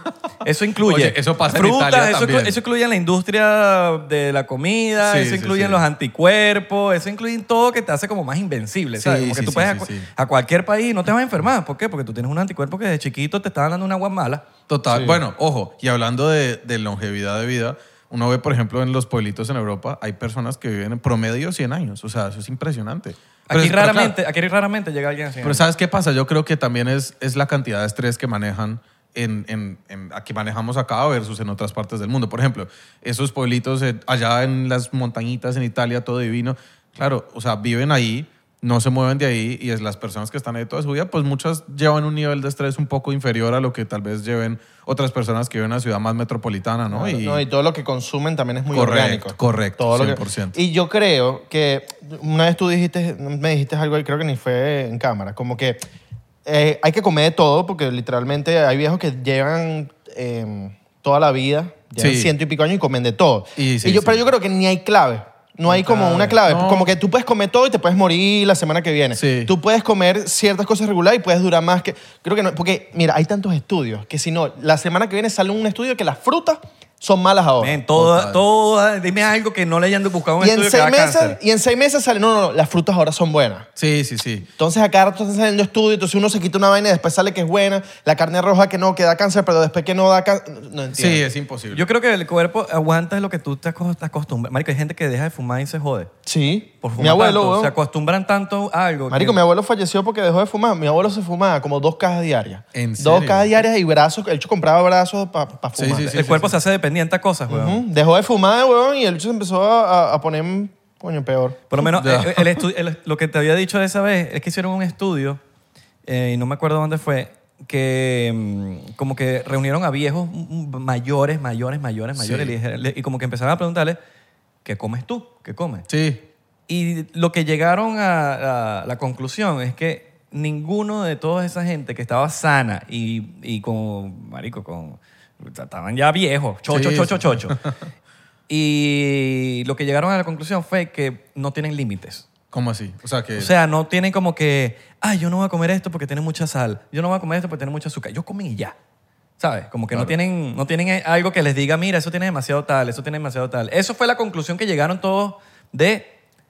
Eso incluye Oye, eso pasa en frutas, Italia eso, también. inclu- eso incluye la industria de la comida, Sí, eso sí, incluye sí. los anticuerpos, eso incluye todo que te hace como más invencible, ¿sabes? Sí, Como que sí, tú sí, puedes sí, a, cu- sí. a cualquier país y no te vas a enfermar. ¿Por qué? Porque tú tienes un anticuerpo que desde chiquito te estaba dando una agua mala. Total. Bueno, ojo, y hablando de, de longevidad de vida, uno ve, por ejemplo, en los pueblitos en Europa, hay personas que viven en promedio 100 años. O sea, eso es impresionante. Pero Aquí es- pero claro, raramente, aquí raramente llega alguien así. Pero ¿sabes qué pasa? Yo creo que también es, es la cantidad de estrés que manejan en, en, en- a que manejamos acá versus en otras partes del mundo. Por ejemplo, esos pueblitos eh, allá en las montañitas en Italia, todo divino. Claro, o sea, viven ahí, no se mueven de ahí y es las personas que están ahí toda su vida, pues muchas llevan un nivel de estrés un poco inferior a lo que tal vez lleven otras personas que viven en una ciudad más metropolitana, ¿no? Claro, y, no, y todo lo que consumen también es muy Correcto, orgánico. correcto, Todo lo que- 100%. y yo creo que una vez tú dijiste, me dijiste algo, ahí, creo que ni fue en cámara, como que eh, hay que comer de todo porque literalmente hay viejos que llevan eh, toda la vida, llevan Sí. ciento y pico años y comen de todo. Y sí, yo, sí. Pero yo creo que ni hay clave. No hay como una clave. No. Como que tú puedes comer todo y te puedes morir la semana que viene. Sí. Tú puedes comer ciertas cosas regulares y puedes durar más que... Creo que no, porque mira, hay tantos estudios que si no, la semana que viene sale un estudio que las frutas son malas ahora. Men, toda, total. toda, dime algo que no le hayan buscado un y, en estudio que seis da meses, cáncer. y en seis meses sale, no, no, no, las frutas ahora son buenas. sí, sí, sí. Entonces acá rato están saliendo estudios, entonces uno se quita una vaina y después sale que es buena, la carne roja que no, que da cáncer, pero después que no da cáncer, no Sí, entiendo. es imposible. Yo creo que el cuerpo aguanta lo que tú te acost- acostumbras. Marico, hay gente que deja de fumar y se jode. Sí, Por fumar mi abuelo, tanto. weón. Se acostumbran tanto a algo. Marico, que- mi abuelo falleció porque dejó de fumar. Mi abuelo se fumaba como dos cajas diarias. ¿En Dos serio? cajas diarias y brazos. El hecho compraba brazos para fumar. sí, sí. el cuerpo se hace dependiente a cosas, weón. Ujú. Dejó de fumar, weón, y el hecho se empezó a, a- a poner, coño, peor. Por lo menos Ya. eh, el estu- el- lo que te había dicho esa vez es que hicieron un estudio, eh, y no me acuerdo dónde fue, que mm, como que reunieron a viejos mm, mayores, mayores, mayores, Sí. mayores, y, le dijeron- le- y como que empezaron a preguntarle, ¿qué comes tú? ¿Qué comes? Sí, Y lo que llegaron a, a la conclusión es que ninguno de toda esa gente que estaba sana y, y con, marico, con, estaban ya viejos, chocho, Sí, chocho, sí. chocho. y lo que llegaron a la conclusión fue que no tienen límites. ¿cómo así? O sea, que... O sea, no tienen como que, ay, yo no voy a comer esto porque tiene mucha sal, yo no voy a comer esto porque tiene mucha azúcar, yo comen y ya. ¿Sabes? Como que no, Claro. tienen, no tienen algo que les diga, mira, eso tiene demasiado tal, eso tiene demasiado tal. Eso fue la conclusión que llegaron todos de,